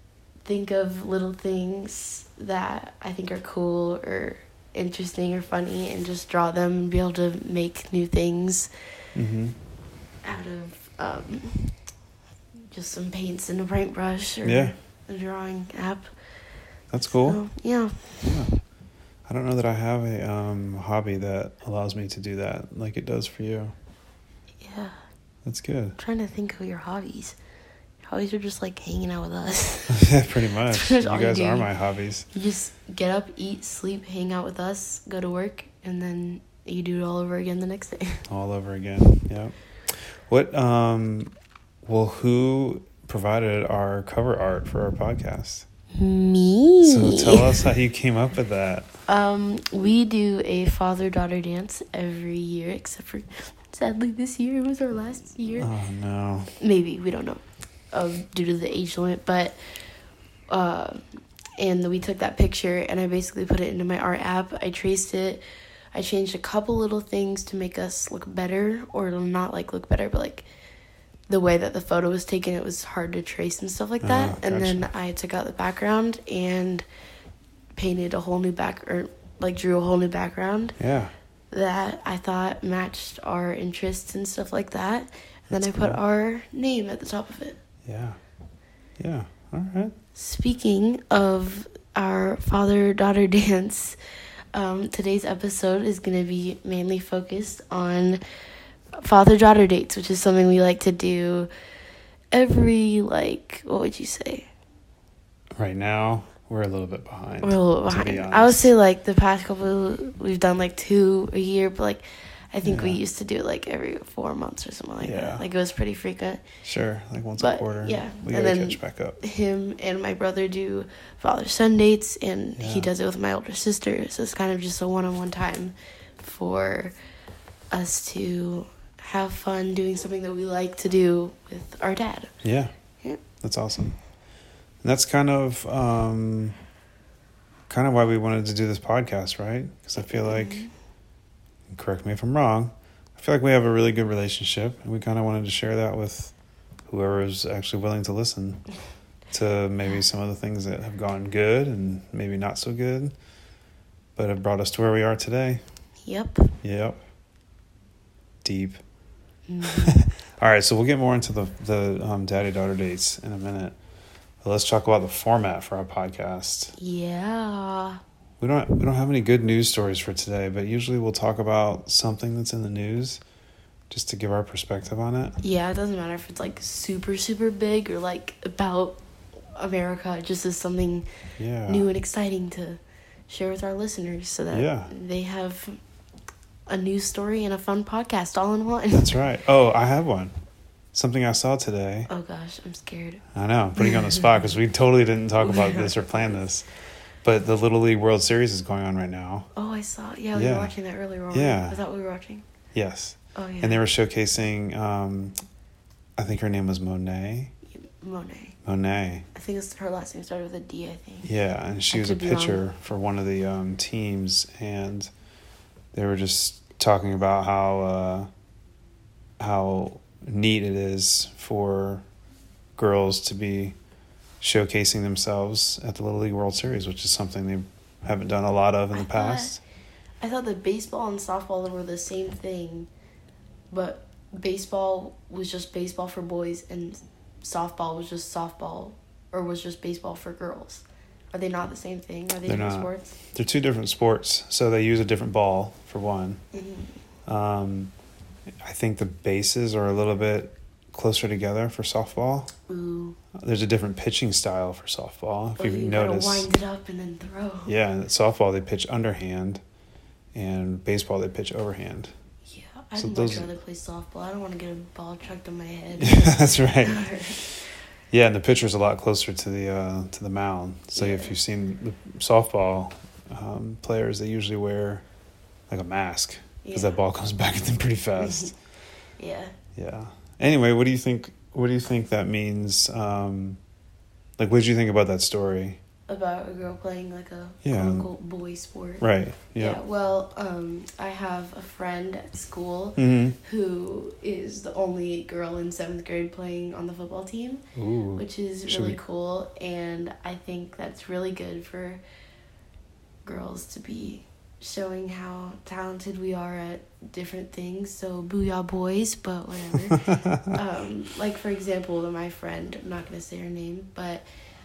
think of little things that I think are cool or interesting or funny and just draw them and be able to make new things hmm Mm-hmm. out of um, just some paints and a paintbrush or Yeah. a drawing app. That's cool. So, yeah. Yeah. I don't know that I have a um, hobby that allows me to do that like it does for you. Yeah. That's good. I'm trying to think of your hobbies. Your hobbies are just like hanging out with us. Yeah, Pretty much. That's You all you guys do. are my hobbies. you just get up, eat, sleep, hang out with us, go to work, and then you do it all over again the next day. all over again. Yeah. What? Um. Well, who provided our cover art for our podcast? Me. So tell us how you came up with that. Um, we do a father daughter dance every year, except for sadly this year was our last year. Oh no. maybe we don't know um, due to the age limit but uh, and we took that picture and i basically put it into my art app i traced it i changed a couple little things to make us look better or not like look better but like the way that the photo was taken it was hard to trace and stuff like that Ah, and then i took out the background and painted a whole new back or like drew a whole new background Yeah. that I thought matched our interests and stuff like that. And That's then I put cool. our name at the top of it. Yeah. Yeah. All right. Speaking of our father daughter dance, um, today's episode is going to be mainly focused on father daughter dates, which is something we like to do every, like, what would you say? Right now we're a little bit behind. We're a little to be behind. I would honest. say, like, the past couple, we've done like two a year, but like, I think we Yeah. used to do it like every four months or something like Yeah. that. Like, it was pretty frequent. Sure, like once a But, quarter. yeah, We gotta and then- catch back up. him and my brother do father son dates and he Yeah. does it with my older sister so it's kind of just a one-on-one time for us to have fun doing something that we like to do with our dad Yeah. Yeah. That's awesome. And that's kind of um kind of why we wanted to do this podcast, right? Because I feel like, Mm-hmm. and correct me if I'm wrong, I feel like we have a really good relationship, and we kind of wanted to share that with whoever is actually willing to listen to maybe some of the things that have gone good and maybe not so good, but have brought us to where we are today. Yep. Yep. Deep. Mhm. All right, so we'll get more into the the um, daddy daughter dates in a minute. But let's talk about the format for our podcast. yeah. We don't we don't have any good news stories for today, but usually we'll talk about something that's in the news, just to give our perspective on it. Yeah, it doesn't matter if it's like super, super big or like about America. It just is something Yeah. new and exciting to share with our listeners so that Yeah. they have a news story and a fun podcast all in one. That's right. Oh, I have one. Something I saw today. Oh gosh, I'm scared. I know, I'm putting you on the spot because we totally didn't talk about this or plan this. But the Little League World Series is going on right now. Oh, I saw. Yeah, we Yeah. were watching that earlier. weren't Yeah. We? Is that what we were watching? Yes. Oh, yeah. And they were showcasing um I think her name was Monet. Monet. Monet. I think it's her last name started with a D, I think. Yeah, and she I was a could be wrong. pitcher for one of the um, teams, and they were just talking about how uh, how neat it is for girls to be showcasing themselves at the Little League World Series, which is something they haven't done a lot of in I the thought- past. I thought that baseball and softball were the same thing, but baseball was just baseball for boys and softball was just softball or was just baseball for girls. Are they not the same thing? Are they They're different not. sports? They're two different sports, so they use a different ball for one. Mhm. Um, I think the bases are a little bit closer together for softball. Ooh. There's a different pitching style for softball. If Oh, you've you noticed, gotta wind it up and then throw. yeah, in softball they pitch underhand, and baseball they pitch overhand. Yeah, I'd So much those- rather play softball. I don't want to get a ball chucked in my head. That's right. Yeah, and the pitcher's a lot closer to the uh, to the mound. So if Yeah. you've seen the softball um, players, they usually wear like a mask because yeah. that ball comes back at them pretty fast. Yeah. yeah. Anyway, what do you think? What do you think that means? Um, like, what did you think about that story? About a girl playing like a Yeah. quote unquote boy sport. Right. Yeah, Yeah. well, um, I have a friend at school Mm-hmm. who is the only girl in seventh grade playing on the football team, Ooh. which is Should really we- cool. And I think that's really good for girls to be showing how talented we are at different things. So, booyah, boys, but whatever. um, like for example, my friend, I'm not gonna say her name, but